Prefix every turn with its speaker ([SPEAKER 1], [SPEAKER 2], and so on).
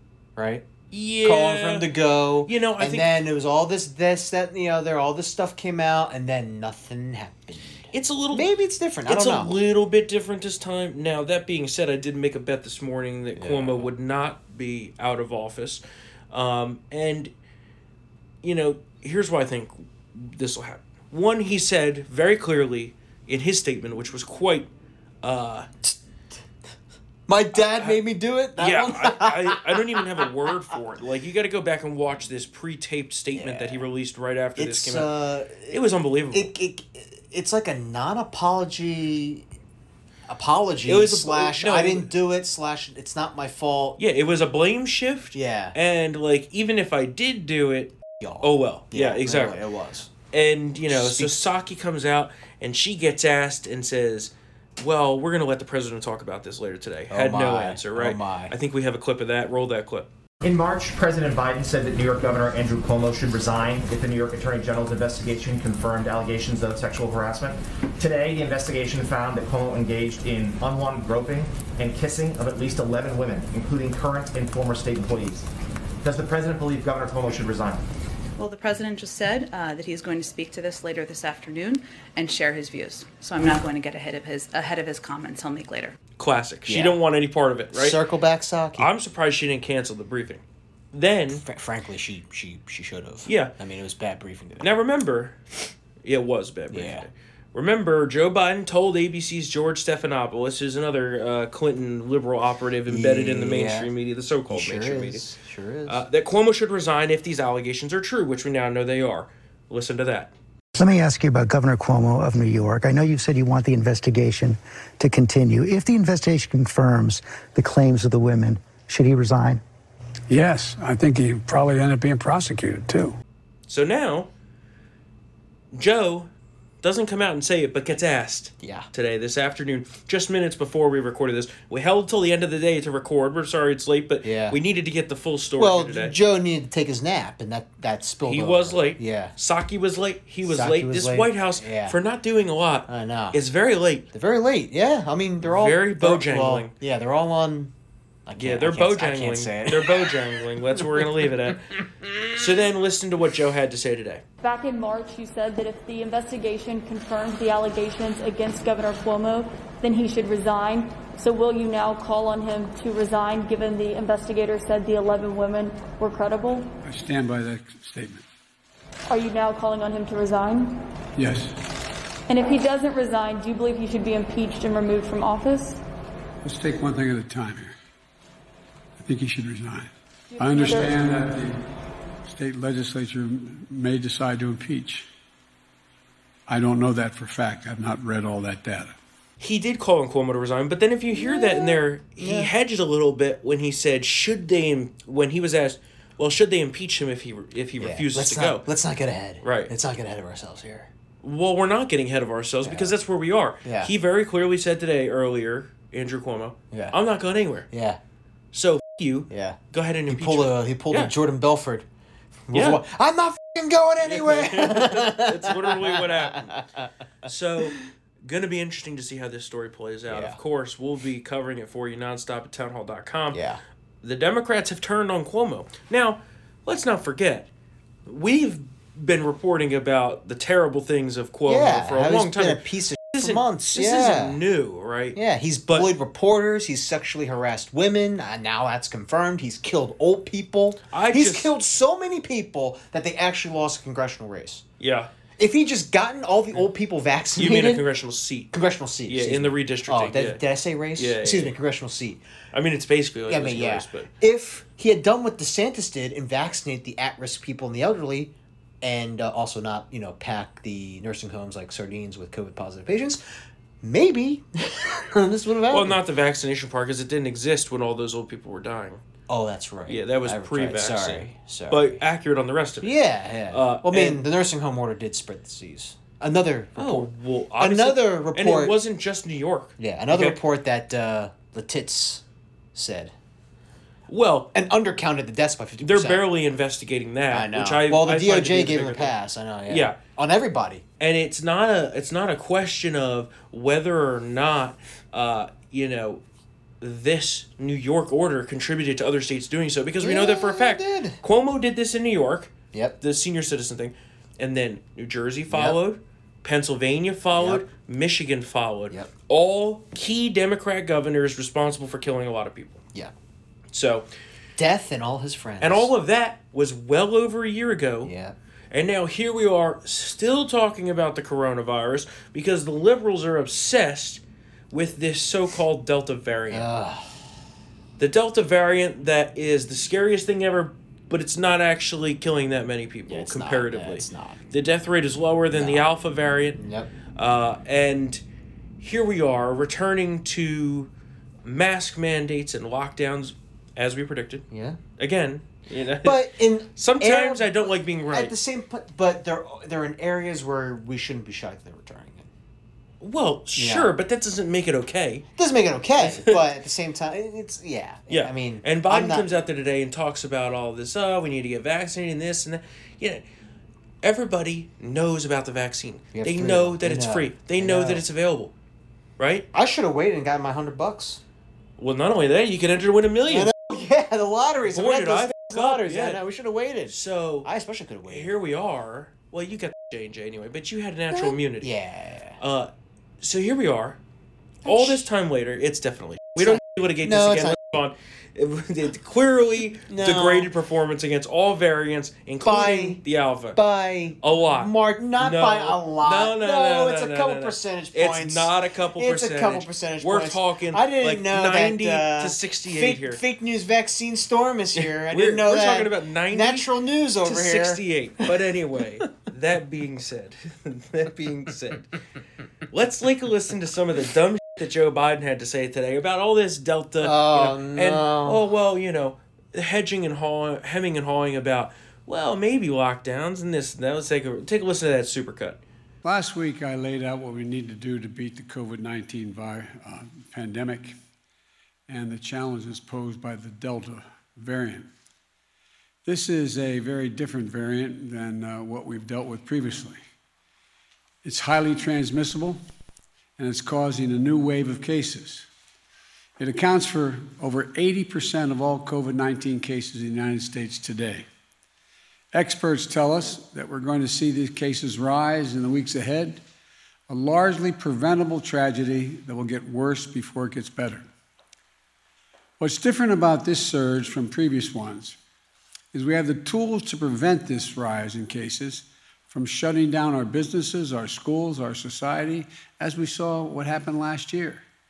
[SPEAKER 1] right?
[SPEAKER 2] yeah,
[SPEAKER 1] calling for him to go.
[SPEAKER 2] You know, I
[SPEAKER 1] and
[SPEAKER 2] think-
[SPEAKER 1] then it was all this, this, that, and the other. All this stuff came out, and then nothing happened.
[SPEAKER 2] it's a little.
[SPEAKER 1] Maybe it's different. I
[SPEAKER 2] it's a
[SPEAKER 1] don't know.
[SPEAKER 2] little bit different this time. Now that being said, I did make a bet this morning that Cuomo would not be out of office, um, and you know here's why I think this will happen. One, he said very clearly in his statement, which was quite
[SPEAKER 1] My dad made me do it. That
[SPEAKER 2] yeah,
[SPEAKER 1] one?
[SPEAKER 2] I, I, I don't even have a word for it. Like you got to go back and watch this pre-taped statement that he released right after
[SPEAKER 1] it's
[SPEAKER 2] this came out.
[SPEAKER 1] uh,
[SPEAKER 2] It was unbelievable. It,
[SPEAKER 1] it, it, it's like a non-apology, apology
[SPEAKER 2] It was a-
[SPEAKER 1] slash
[SPEAKER 2] no,
[SPEAKER 1] I
[SPEAKER 2] it-
[SPEAKER 1] didn't do it slash it's not my fault.
[SPEAKER 2] yeah, it was a blame shift.
[SPEAKER 1] Yeah,
[SPEAKER 2] And like even if I did do it,
[SPEAKER 1] y'all.
[SPEAKER 2] oh well. Yeah, exactly.
[SPEAKER 1] It was.
[SPEAKER 2] And you know, so
[SPEAKER 1] Speak-
[SPEAKER 2] Saki comes out and she gets asked and says, "Well, we're gonna let the president talk about this later today." Had no
[SPEAKER 1] my.
[SPEAKER 2] answer,
[SPEAKER 1] Oh,
[SPEAKER 2] right?
[SPEAKER 1] my.
[SPEAKER 2] I think we have a clip of that. Roll that clip.
[SPEAKER 3] In March, President Biden said that New York Governor Andrew Cuomo should resign if the New York Attorney General's investigation confirmed allegations of sexual harassment. Today, the investigation found that Cuomo engaged in unwanted groping and kissing of at least 11 women, including current and former state employees. Does the president believe Governor Cuomo should resign?
[SPEAKER 4] Well, the president just said uh, that he's going to speak to this later this afternoon and share his views. So I'm not going to get ahead of his ahead of his comments. He'll make later.
[SPEAKER 2] classic. She
[SPEAKER 1] Yeah.
[SPEAKER 2] don't want any part of it, right?
[SPEAKER 1] Circle back Saki.
[SPEAKER 2] I'm surprised she didn't cancel the briefing. Then
[SPEAKER 1] Fr- frankly, she she she should have.
[SPEAKER 2] Yeah.
[SPEAKER 1] I mean, it was bad briefing today.
[SPEAKER 2] now remember, yeah, it was bad briefing.
[SPEAKER 1] Yeah.
[SPEAKER 2] Remember, Joe Biden told ABC's George Stephanopoulos, who's another uh, Clinton liberal operative embedded in the
[SPEAKER 1] Yeah.
[SPEAKER 2] mainstream media, the so-called
[SPEAKER 1] sure
[SPEAKER 2] mainstream media,
[SPEAKER 1] is. Sure is.
[SPEAKER 2] uh, that Cuomo should resign if these allegations are true, which we now know they are. Listen to that.
[SPEAKER 5] Let me ask you about Governor Cuomo of New York. I know you said you want the investigation to continue. If the investigation confirms the claims of the women, should he resign?
[SPEAKER 6] Yes, I think he probably ended up being prosecuted too.
[SPEAKER 2] So now, Joe doesn't come out and say it, but gets asked.
[SPEAKER 1] Yeah.
[SPEAKER 2] Today, this afternoon, just minutes before we recorded this, we held till the end of the day to record. We're sorry it's late, but
[SPEAKER 1] Yeah.
[SPEAKER 2] we needed to get the full story
[SPEAKER 1] well,
[SPEAKER 2] here today.
[SPEAKER 1] Joe needed to take his nap, and that that spilled.
[SPEAKER 2] he
[SPEAKER 1] over.
[SPEAKER 2] was late.
[SPEAKER 1] Yeah.
[SPEAKER 2] Saki was late. He was
[SPEAKER 1] Psaki
[SPEAKER 2] late.
[SPEAKER 1] was
[SPEAKER 2] this
[SPEAKER 1] late.
[SPEAKER 2] White House
[SPEAKER 1] Yeah.
[SPEAKER 2] for not doing a lot.
[SPEAKER 1] I know.
[SPEAKER 2] It's very late.
[SPEAKER 1] They're very late. Yeah. I mean, they're all
[SPEAKER 2] Very
[SPEAKER 1] they're- well,
[SPEAKER 2] bojangling.
[SPEAKER 1] yeah, they're all on. I can't,
[SPEAKER 2] Yeah, they're
[SPEAKER 1] I can't, I can't
[SPEAKER 2] bojangling.
[SPEAKER 1] say it.
[SPEAKER 2] They're bojangling. That's where we're gonna leave it at. So then, listen to what Joe had to say today.
[SPEAKER 7] Back in March, you said that if the investigation confirmed the allegations against Governor Cuomo, then he should resign. So will you now call on him to resign given the investigator said the 11 women were credible?
[SPEAKER 6] I stand by that statement.
[SPEAKER 7] Are you now calling on him to resign?
[SPEAKER 6] Yes,
[SPEAKER 7] And if he doesn't resign, do you believe he should be impeached and removed from office?
[SPEAKER 6] let's take one thing at a time here. I think he should resign. I understand that the state legislature may decide to impeach. I don't know that for a fact. I've not read all that data.
[SPEAKER 2] he did call on Cuomo to resign, but then if you hear that in there, he hedged a little bit when he said, "Should they?" im- When he was asked, "Well, should they impeach him if he re- if he
[SPEAKER 1] Yeah,
[SPEAKER 2] refuses
[SPEAKER 1] let's
[SPEAKER 2] to
[SPEAKER 1] not,
[SPEAKER 2] go?"
[SPEAKER 1] Let's not get ahead.
[SPEAKER 2] Right.
[SPEAKER 1] Let's not get ahead of ourselves here.
[SPEAKER 2] Well, we're not getting ahead of ourselves because that's where we are.
[SPEAKER 1] Yeah.
[SPEAKER 2] He very clearly said today earlier, Andrew Cuomo,
[SPEAKER 1] Yeah.
[SPEAKER 2] "I'm not going anywhere."
[SPEAKER 1] Yeah.
[SPEAKER 2] So f- you,
[SPEAKER 1] Yeah.
[SPEAKER 2] go ahead and
[SPEAKER 1] He
[SPEAKER 2] impeach
[SPEAKER 1] pulled
[SPEAKER 2] me.
[SPEAKER 1] a he pulled
[SPEAKER 2] Yeah.
[SPEAKER 1] a Jordan Belford.
[SPEAKER 2] Yeah.
[SPEAKER 1] I'm not fing going anywhere.
[SPEAKER 2] That's literally what happened. So, gonna be interesting to see how this story plays out.
[SPEAKER 1] Yeah.
[SPEAKER 2] Of course, we'll be covering it for you nonstop at townhall.com.
[SPEAKER 1] yeah.
[SPEAKER 2] the Democrats have turned on Cuomo. Now, let's not forget, we've been reporting about the terrible things of Cuomo
[SPEAKER 1] Yeah.
[SPEAKER 2] for a
[SPEAKER 1] he's
[SPEAKER 2] long time.
[SPEAKER 1] Been a piece of
[SPEAKER 2] This
[SPEAKER 1] shit for
[SPEAKER 2] isn't-
[SPEAKER 1] months.
[SPEAKER 2] This
[SPEAKER 1] yeah.
[SPEAKER 2] isn't new, right?
[SPEAKER 1] Yeah, he's
[SPEAKER 2] But-
[SPEAKER 1] bullied reporters. He's sexually harassed women. Uh, now that's confirmed. He's killed old people.
[SPEAKER 2] I
[SPEAKER 1] he's
[SPEAKER 2] just-
[SPEAKER 1] killed so many people that they actually lost a congressional race.
[SPEAKER 2] Yeah.
[SPEAKER 1] If he just gotten all the old people
[SPEAKER 2] You
[SPEAKER 1] vaccinated,
[SPEAKER 2] mean a congressional seat?
[SPEAKER 1] congressional seat.
[SPEAKER 2] Yeah,
[SPEAKER 1] excuse
[SPEAKER 2] in the
[SPEAKER 1] me.
[SPEAKER 2] redistricting,
[SPEAKER 1] Oh, did,
[SPEAKER 2] yeah.
[SPEAKER 1] did I say race?
[SPEAKER 2] Yeah, yeah,
[SPEAKER 1] excuse me,
[SPEAKER 2] yeah.
[SPEAKER 1] congressional seat.
[SPEAKER 2] I mean, it's basically like
[SPEAKER 1] Yeah, I
[SPEAKER 2] this
[SPEAKER 1] mean, yeah.
[SPEAKER 2] race, but
[SPEAKER 1] If he had done what DeSantis did and vaccinate the at-risk people and the elderly, and uh, also not you know pack the nursing homes like sardines with COVID-positive patients, maybe this would have happened.
[SPEAKER 2] well, not the vaccination part because it didn't exist when all those old people were dying.
[SPEAKER 1] Oh, that's right.
[SPEAKER 2] Yeah, that was
[SPEAKER 1] I retracted.
[SPEAKER 2] pre-vaccine.
[SPEAKER 1] Sorry, sorry.
[SPEAKER 2] But accurate on the rest of it.
[SPEAKER 1] yeah, yeah.
[SPEAKER 2] Uh,
[SPEAKER 1] well, I mean,
[SPEAKER 2] and-
[SPEAKER 1] the nursing home order did spread the disease. Another report.
[SPEAKER 2] Oh, well, obviously-
[SPEAKER 1] Another
[SPEAKER 2] And it
[SPEAKER 1] report-
[SPEAKER 2] wasn't just New York.
[SPEAKER 1] Yeah, another
[SPEAKER 2] Okay?
[SPEAKER 1] report that uh, Letitz said
[SPEAKER 2] Well,
[SPEAKER 1] and undercounted the deaths by fifty.
[SPEAKER 2] they're barely investigating that.
[SPEAKER 1] I know.
[SPEAKER 2] Which I
[SPEAKER 1] well, the
[SPEAKER 2] I find to be
[SPEAKER 1] DOJ gave him a
[SPEAKER 2] bigger thing.
[SPEAKER 1] pass. I know. Yeah.
[SPEAKER 2] Yeah.
[SPEAKER 1] On everybody.
[SPEAKER 2] and it's not a it's not a question of whether or not uh, you know this New York order contributed to other states doing so because we know that for a
[SPEAKER 1] Yeah, it
[SPEAKER 2] fact.
[SPEAKER 1] did.
[SPEAKER 2] Cuomo did this in New York,
[SPEAKER 1] Yep.
[SPEAKER 2] the senior citizen thing, and then New Jersey followed, Pennsylvania followed,
[SPEAKER 1] Yep.
[SPEAKER 2] Michigan followed.
[SPEAKER 1] Yep.
[SPEAKER 2] All key Democrat governors responsible for killing a lot of people.
[SPEAKER 1] yeah.
[SPEAKER 2] So,
[SPEAKER 1] Death and all his friends.
[SPEAKER 2] and all of that was well over a year ago.
[SPEAKER 1] Yeah.
[SPEAKER 2] And now here we are still talking about the coronavirus because the liberals are obsessed with this so called Delta variant. The Delta variant that is the scariest thing ever, but it's not actually killing that many people
[SPEAKER 1] it's not. Yeah,
[SPEAKER 2] comparatively.
[SPEAKER 1] it's not.
[SPEAKER 2] The death rate is lower than the Alpha variant.
[SPEAKER 1] Yep.
[SPEAKER 2] Uh, and here we are returning to mask mandates and lockdowns as we predicted.
[SPEAKER 1] Yeah.
[SPEAKER 2] Again, you know,
[SPEAKER 1] But in
[SPEAKER 2] sometimes I
[SPEAKER 1] era-
[SPEAKER 2] don't like being right.
[SPEAKER 1] at the same pu- but they're they're in areas where we shouldn't be shocked they're returning it.
[SPEAKER 2] Well, sure, but that doesn't make it okay.
[SPEAKER 1] doesn't make it okay, but at the same time, it- it's yeah.
[SPEAKER 2] Yeah,
[SPEAKER 1] I mean,
[SPEAKER 2] and
[SPEAKER 1] I'm
[SPEAKER 2] Biden
[SPEAKER 1] not-
[SPEAKER 2] comes out there today and talks about all this. Oh, we need to get vaccinated and this and that. You know, everybody knows about the vaccine.
[SPEAKER 1] We have
[SPEAKER 2] They
[SPEAKER 1] three of
[SPEAKER 2] know
[SPEAKER 1] them.
[SPEAKER 2] that
[SPEAKER 1] They
[SPEAKER 2] it's
[SPEAKER 1] know.
[SPEAKER 2] free. They
[SPEAKER 1] They
[SPEAKER 2] know,
[SPEAKER 1] know.
[SPEAKER 2] that it's available, right?
[SPEAKER 1] I should have waited and gotten my hundred bucks.
[SPEAKER 2] Well, not only that, you can enter to win a million.
[SPEAKER 1] Yeah, the lotteries.
[SPEAKER 2] Boy,
[SPEAKER 1] Boy,
[SPEAKER 2] did
[SPEAKER 1] those
[SPEAKER 2] I
[SPEAKER 1] f-
[SPEAKER 2] fuck up,
[SPEAKER 1] lotteries.
[SPEAKER 2] yeah.
[SPEAKER 1] Yeah, no, we should have waited.
[SPEAKER 2] So
[SPEAKER 1] I especially could have waited.
[SPEAKER 2] here we are. Well, you got J and J anyway, but you had natural immunity.
[SPEAKER 1] yeah,
[SPEAKER 2] Uh, so here Uh, we are. All this time later, it's definitely. We don't litigate this
[SPEAKER 1] No, it's
[SPEAKER 2] again. Let's move on. It, it clearly
[SPEAKER 1] No.
[SPEAKER 2] degraded performance against all variants, including
[SPEAKER 1] By-
[SPEAKER 2] the alpha.
[SPEAKER 1] by
[SPEAKER 2] A lot.
[SPEAKER 1] Mark, not
[SPEAKER 2] No.
[SPEAKER 1] by a lot.
[SPEAKER 2] No, no, no,
[SPEAKER 1] it's
[SPEAKER 2] no,
[SPEAKER 1] a
[SPEAKER 2] no,
[SPEAKER 1] couple
[SPEAKER 2] no, no.
[SPEAKER 1] percentage
[SPEAKER 2] It's
[SPEAKER 1] points.
[SPEAKER 2] not a couple
[SPEAKER 1] It's a couple
[SPEAKER 2] percentage.
[SPEAKER 1] percentage
[SPEAKER 2] We're
[SPEAKER 1] points.
[SPEAKER 2] talking,
[SPEAKER 1] I didn't
[SPEAKER 2] like,
[SPEAKER 1] know
[SPEAKER 2] 90
[SPEAKER 1] that, uh,
[SPEAKER 2] to 68
[SPEAKER 1] fake,
[SPEAKER 2] here.
[SPEAKER 1] Fake news vaccine storm is here. I
[SPEAKER 2] We're-
[SPEAKER 1] didn't know
[SPEAKER 2] we're
[SPEAKER 1] that.
[SPEAKER 2] talking about 90
[SPEAKER 1] natural news
[SPEAKER 2] to
[SPEAKER 1] over here.
[SPEAKER 2] 68. But anyway, that being said, that being said, let's take a listen to some of the dumb shit that Joe Biden had to say today about all this Delta.
[SPEAKER 1] Oh,
[SPEAKER 2] you know,
[SPEAKER 1] no.
[SPEAKER 2] And, oh, well, you know, hedging and hawing, hemming and hawing about, well, maybe lockdowns and this and that. Let's take a, take a listen to that supercut.
[SPEAKER 6] Last week, I laid out what we need to do to beat the COVID 19 vi- uh, pandemic and the challenges posed by the Delta variant. This is a very different variant than uh, what we've dealt with previously. It's highly transmissible and it's causing a new wave of cases. It accounts for over 80% of all COVID 19 cases in the United States today. Experts tell us that we're going to see these cases rise in the weeks ahead, a largely preventable tragedy that will get worse before it gets better. What's different about this surge from previous ones is we have the tools to prevent this rise in cases from shutting down our businesses, our schools, our society, as we saw what happened last year.